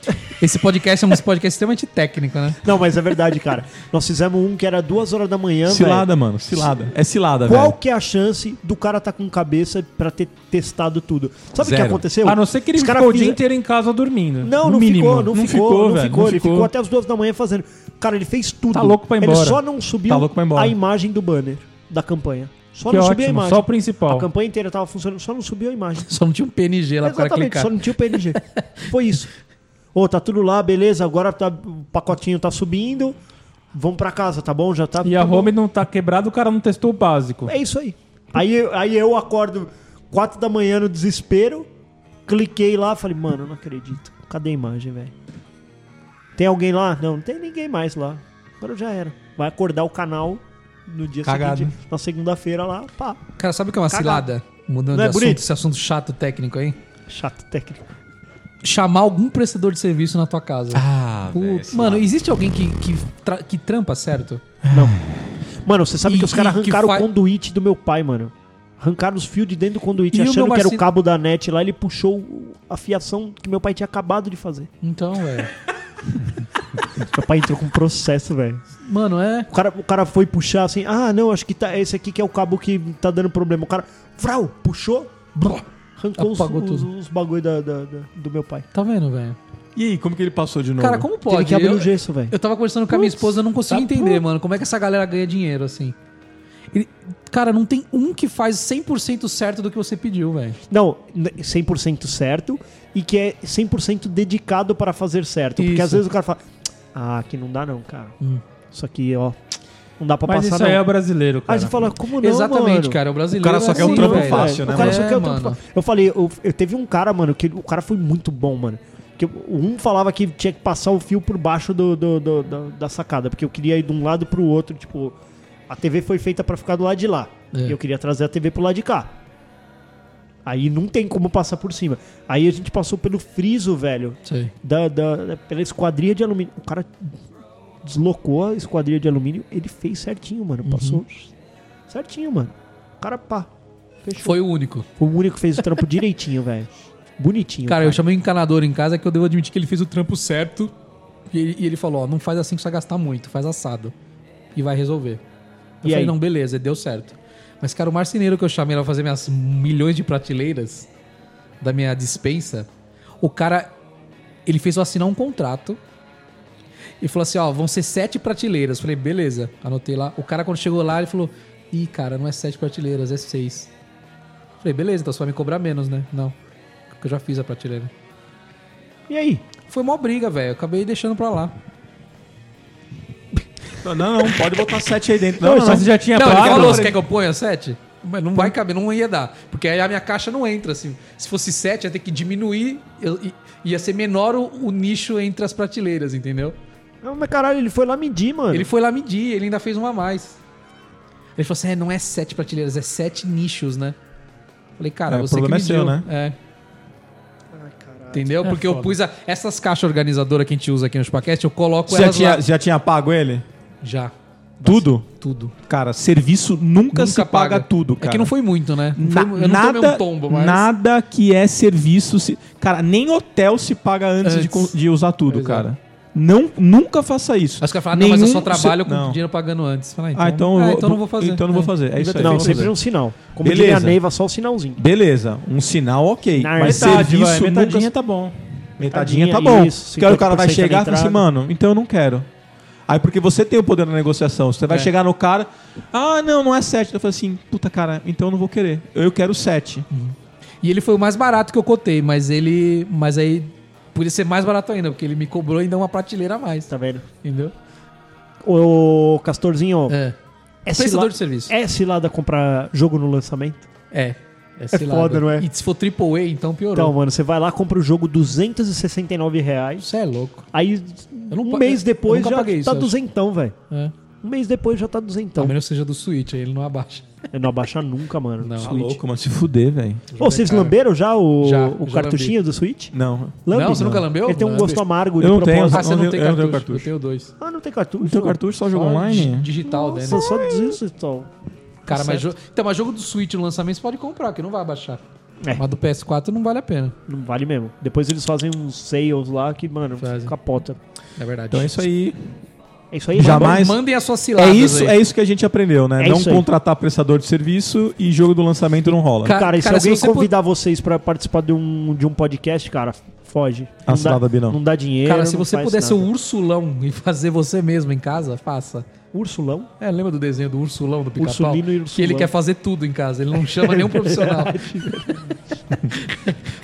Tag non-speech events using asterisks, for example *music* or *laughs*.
Esse podcast é um podcast extremamente técnico, né? Não, mas é verdade, cara. Nós fizemos um que era duas horas da manhã, velho. né? Cilada, mano. Cilada. É cilada, Qual velho. que é a chance do cara tá com cabeça pra ter testado tudo? Sabe o que Zero. aconteceu? A não ser que ele Os cara ficou o dia fizeram- inteiro em casa dormindo. Não, No não mínimo. ficou, não, ficou, não velho, ficou. Ele ficou. até as duas da manhã fazendo. Cara, ele fez tudo. Tá louco pra ir Ele embora. só não subiu Tá louco pra ir embora. a imagem do banner da campanha. Só Que não subiu a ótimo, imagem. só o A principal. campanha inteira tava funcionando, só não subiu a imagem. Só não tinha um PNG lá pro cara Exatamente, clicar. só não tinha o PNG. Foi *laughs* isso. Ô, tá tudo lá, beleza, agora tá, o pacotinho tá subindo. Vamos pra casa, tá bom? Já tá. E tá a bom. home não tá quebrada, o cara não testou o básico. É isso aí. Aí, eu- aí eu acordo 4 da manhã no desespero, cliquei lá, falei, mano, eu não acredito. Cadê a imagem, velho? Tem alguém lá? Não, não tem ninguém mais lá. Agora já era. Vai acordar o canal no dia Cagado. seguinte, né? na segunda-feira lá, pá. Cara, sabe o que é uma Cagado. cilada? Mudando Não é de assunto, bonito? esse assunto chato técnico aí. Chato técnico. Chamar algum prestador de serviço na tua casa. Ah, velho, Putz, esse mano, lá. existe alguém que, que, tra- que trampa, certo? Mano, você sabe E- que os caras e que arrancaram fa- o conduíte do meu pai, mano. Arrancaram os fios de dentro do conduíte, E o achando meu que era o marci- cabo da net lá, ele puxou o- a fiação que meu pai tinha acabado de fazer. Então, velho. *laughs* Meu pai entrou com um processo, velho. Mano, é. O cara, o cara foi puxar assim, ah, não, acho que tá, esse aqui que é o cabo que tá dando problema. O cara, frau, puxou, brrr, arrancou os, Apagou os, tudo. os bagulho da, da- da- do meu pai. Tá vendo, velho? E aí, como que ele passou de novo? Cara, como pode? Teve que abrir Eu- o gesso, velho. Eu tava conversando com a minha esposa, tá eu não consigo entender, mano, como é que essa galera ganha dinheiro assim. Ele- cara, não tem um que faz 100% certo do que você pediu, velho. Não, n- 100% certo e que é 100% dedicado para fazer certo. Porque Isso. às vezes o cara fala, ah, aqui não dá não, cara. Isso aqui, ó, não dá pra Hum. Mas passar isso não. aí é o brasileiro, cara. Aí você fala, como não, Exatamente, mano? cara, o brasileiro. O cara só é quer um assim, trampo velho. fácil, né, O cara É, só quer o trampo mano. fácil. Eu falei, eu, eu teve um cara, mano, que o cara foi muito bom, mano. Que um falava que tinha que passar o fio por baixo do, do- do- do- da sacada, porque eu queria ir de um lado pro outro, tipo, a TV foi feita pra ficar do lado de lá. É. E eu queria trazer a TV pro lado de cá. Aí não tem como passar por cima. Aí a gente passou pelo friso, velho, Sei. da, da- pela esquadria de alumínio. O cara deslocou a esquadria de alumínio, ele fez certinho, Uhum. mano. Passou certinho, mano. O cara, pá, fechou. Foi o único. O único que fez o *laughs* trampo direitinho, velho. Bonitinho. Cara, eu chamei um encanador em casa que eu devo admitir que ele fez o trampo certo. E ele, e ele falou: ó, não faz assim que você vai gastar muito, faz assado. E vai resolver. E Eu falei: aí? não, beleza, deu certo. Mas, cara, o marceneiro que eu chamei pra fazer minhas milhões de prateleiras da minha dispensa, o cara, ele fez eu assinar um contrato. E falou assim: ó, vão ser sete prateleiras. Falei: beleza, anotei lá. O cara, quando chegou lá, ele falou: ih, cara, não é sete prateleiras, é seis. Falei: beleza, então você vai me cobrar menos, né? Não, porque eu já fiz a prateleira. E aí? Foi mó briga, velho. eu Acabei deixando pra lá. Não, não, não, pode botar sete aí dentro. Não, Não, não, mas você já tinha não, ele pago. falou, você quer que eu ponha sete? Mas não Hum. vai caber, não ia dar. Porque aí a minha caixa não entra, assim. Se fosse sete, ia ter que diminuir. eu- i- ia ser menor o, o nicho entre as prateleiras, entendeu? Não, mas caralho, ele foi lá medir, Hum. mano. Ele foi lá medir, ele ainda fez uma a mais. Ele falou assim, é, não é sete prateleiras, é sete nichos, né? Falei, cara, É, o você que problema é mediu. seu, né? É É. Entendeu? Porque eu pus a- essas caixas organizadoras que a gente usa aqui no Spaquete, eu coloco Você já elas tinha, lá. já tinha pago ele? Já, Tudo? tudo. Cara, serviço nunca, se paga, tudo, cara. É que não foi muito, né? Não Na- foi mu- eu não tomei nada, um tombo, mas... nada que é serviço. se- cara, nem hotel se paga antes, De, Antes. con- de usar tudo, Exato. cara. Não, nunca faça isso. Aí os caras falaram, não, mas eu só Nenhum se- trabalho com não. dinheiro pagando antes. Fala, Ah, então, ah, eu então não vou fazer. Então não vou fazer. É, Devia isso ter aí. feito Não, sempre fazer. um sinal. Como Beleza. diria a Neiva, só o sinalzinho. Beleza, um sinal ok. Na mas Metade, serviço vai, metadinha nunca... tá bom. Metadinha Metadinha, tá bom. isso, Porque aí o cara vai 50% da chegar e falar assim, entrada. mano, então eu não quero. Aí porque você tem o poder na negociação. Você vai É. chegar no cara, ah, não, não é 7. Eu falo assim, puta cara, então eu não vou querer. Eu quero 7. E ele foi o mais barato que eu cotei, mas ele... Mas aí podia ser mais barato ainda, porque ele me cobrou ainda uma prateleira a mais, Tá vendo? entendeu? Ô, Castorzinho, É. é, Prestador cilada, de serviço. é cilada comprar jogo no lançamento? É. É, cilada. foda, não é? E se for AAA, então piorou. Então, mano, você vai lá, compra o jogo 269 reais, Isso é louco. aí Eu não um pa- mês eu- eu depois nunca já paguei isso, tá eu acho. duzentão, velho. É. Um mês depois já tá A Então. duzentão. menos que seja do Switch, aí ele não abaixa. Eu não abaixar nunca, mano. Não. Switch. Tá louco, mano, se fuder, velho. Ô, vocês Cara. lamberam já o, Já, o já cartuchinho do Switch? Não. Lambe? Não, você nunca lambeu? Ele tem um Lambe. gosto amargo Eu não tenho, propósito. Ah, você não não tenho- tem eu não cartucho. tenho Eu cartucho. tenho dois. Ah, não tem cartucho. O teu cartucho só joga Só di- online? Digital, né? Nossa, só então. digital. Cara, mas, certo. jo- então, mas jogo do Switch no lançamento você pode comprar, que não vai abaixar. É. Mas do PS4 não vale a pena. Não vale mesmo. Depois eles fazem uns sales lá que, mano, Fazem. capota. É verdade. Então é isso aí. É isso aí, Já Ramon? vai- Mas- Mandem as suas ciladas É isso, aí. é isso que a gente aprendeu, né? É não isso aí. contratar prestador de serviço e jogo do lançamento não rola. Ca- Cara, é e se cara, se alguém você convidar vocês pra participar de um, de um podcast, cara, foge. Não Assinado, dá, Binão. não dá dinheiro. Cara, se não você faz puder ser o nada. Ursulão e fazer você mesmo em casa, faça. Ursulão? É, lembra do desenho do Ursulão do Pica-Pau? Ursulino e Que ele Ursulão. É quer fazer tudo em casa, ele não chama *laughs* nenhum profissional.